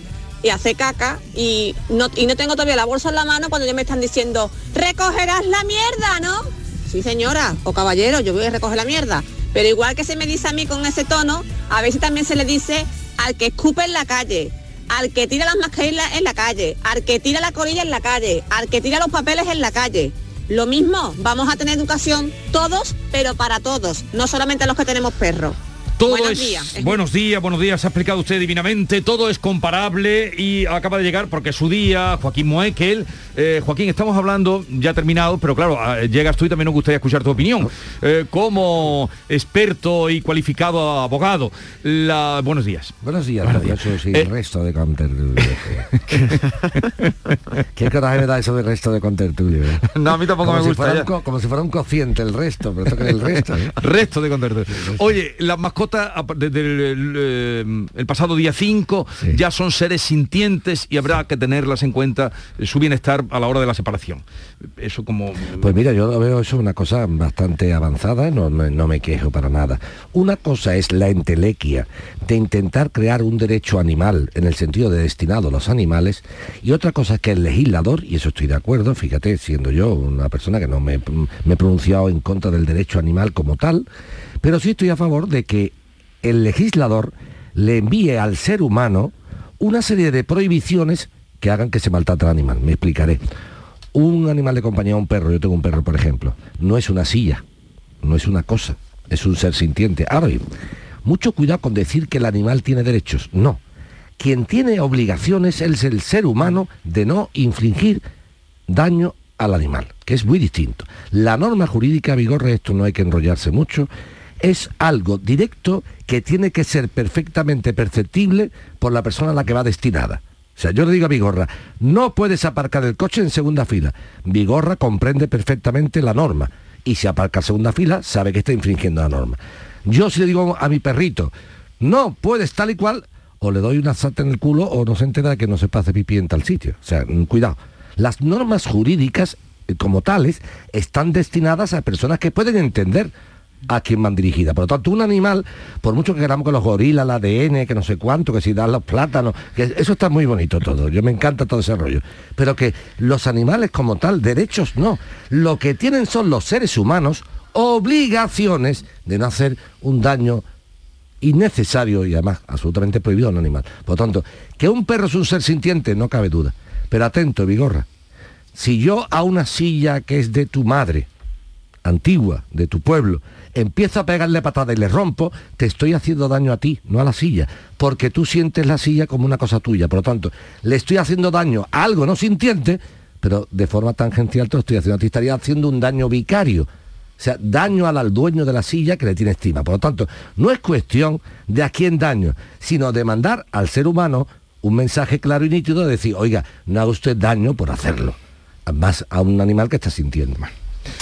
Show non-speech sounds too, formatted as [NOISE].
y hace caca y no, y no tengo todavía la bolsa en la mano cuando ya me están diciendo, recogerás la mierda, ¿no? Sí, señora, o caballero, yo voy a recoger la mierda. Pero igual que se me dice a mí con ese tono, a veces también se le dice al que escupe en la calle, al que tira las mascarillas en la calle, al que tira la colilla en la calle, al que tira los papeles en la calle. Lo mismo, vamos a tener educación todos, pero para todos, no solamente los que tenemos perros. Todo Buenos es días. buenos días, buenos días, se ha explicado usted divinamente, todo es comparable y acaba de llegar porque es su día, Joaquín Moekel. Eh, Joaquín, estamos hablando, ya terminado, pero claro, ah, llegas tú y también nos gustaría escuchar tu opinión. Eh, como experto y cualificado abogado, la... buenos días. Buenos días, Buenos días. y Eh, el resto de contertulio. [LAUGHS] ¿Qué coraje me da eso del resto de contertulio? eh? [LAUGHS] No, a mí tampoco Como me si gusta, fuera ya. un co- como si fuera un cociente el resto, pero esto que es el resto. ¿eh? [LAUGHS] Resto de contertulio. Oye, las mascotas desde el, el, el pasado día 5 ya son seres sintientes y habrá que tenerlas en cuenta eh, su bienestar a la hora de la separación. Eso como... Pues mira, yo lo veo eso una cosa bastante avanzada, no, me- no me quejo para nada. Una cosa es la entelequia de intentar crear un derecho animal en el sentido de destinado a los animales y otra cosa es que el legislador, y eso estoy de acuerdo, fíjate, siendo yo una persona que no me, me he pronunciado en contra del derecho animal como tal, pero sí estoy a favor de que el legislador le envíe al ser humano una serie de prohibiciones que hagan que se maltrate al animal. Me explicaré. Un animal de compañía, un perro, yo tengo un perro, por ejemplo, no es una silla, no es una cosa, es un ser sintiente. Ahora bien, mucho cuidado con decir que el animal tiene derechos. No. Quien tiene obligaciones es el ser humano de no infligir daño al animal, que es muy distinto. La norma jurídica, Vigorre, esto no hay que enrollarse mucho, es algo directo que tiene que ser perfectamente perceptible por la persona a la que va destinada. O sea, yo le digo a Vigorra, no puedes aparcar el coche en segunda fila. Vigorra comprende perfectamente la norma y si aparca en segunda fila sabe que está infringiendo la norma. Yo si le digo a mi perrito, no puedes tal y cual, o le doy una sata en el culo o no se entera que no se pase pipí en tal sitio. O sea, mm, cuidado. Las normas jurídicas eh, como tales están destinadas a personas que pueden entender a quién van dirigidas. Por lo tanto, un animal, por mucho que queramos con los gorilas, el ADN, que no sé cuánto, que si dan los plátanos, que eso está muy bonito todo. Yo me encanta todo ese rollo. Pero que los animales como tal, derechos no. Lo que tienen son los seres humanos obligaciones de no hacer un daño innecesario y además absolutamente prohibido a un animal. Por lo tanto, que un perro es un ser sintiente, no cabe duda. Pero atento, Vigorra. Si yo a una silla que es de tu madre, antigua, de tu pueblo, empiezo a pegarle patada y le rompo, te estoy haciendo daño a ti, no a la silla, porque tú sientes la silla como una cosa tuya. Por lo tanto, le estoy haciendo daño a algo no sintiente, pero de forma tangencial te lo estoy haciendo a ti. Estaría haciendo un daño vicario. O sea, daño al, al dueño de la silla que le tiene estima. Por lo tanto, no es cuestión de a quién daño, sino de mandar al ser humano un mensaje claro y nítido de decir, oiga, no haga usted daño por hacerlo. Más a un animal que está sintiendo mal.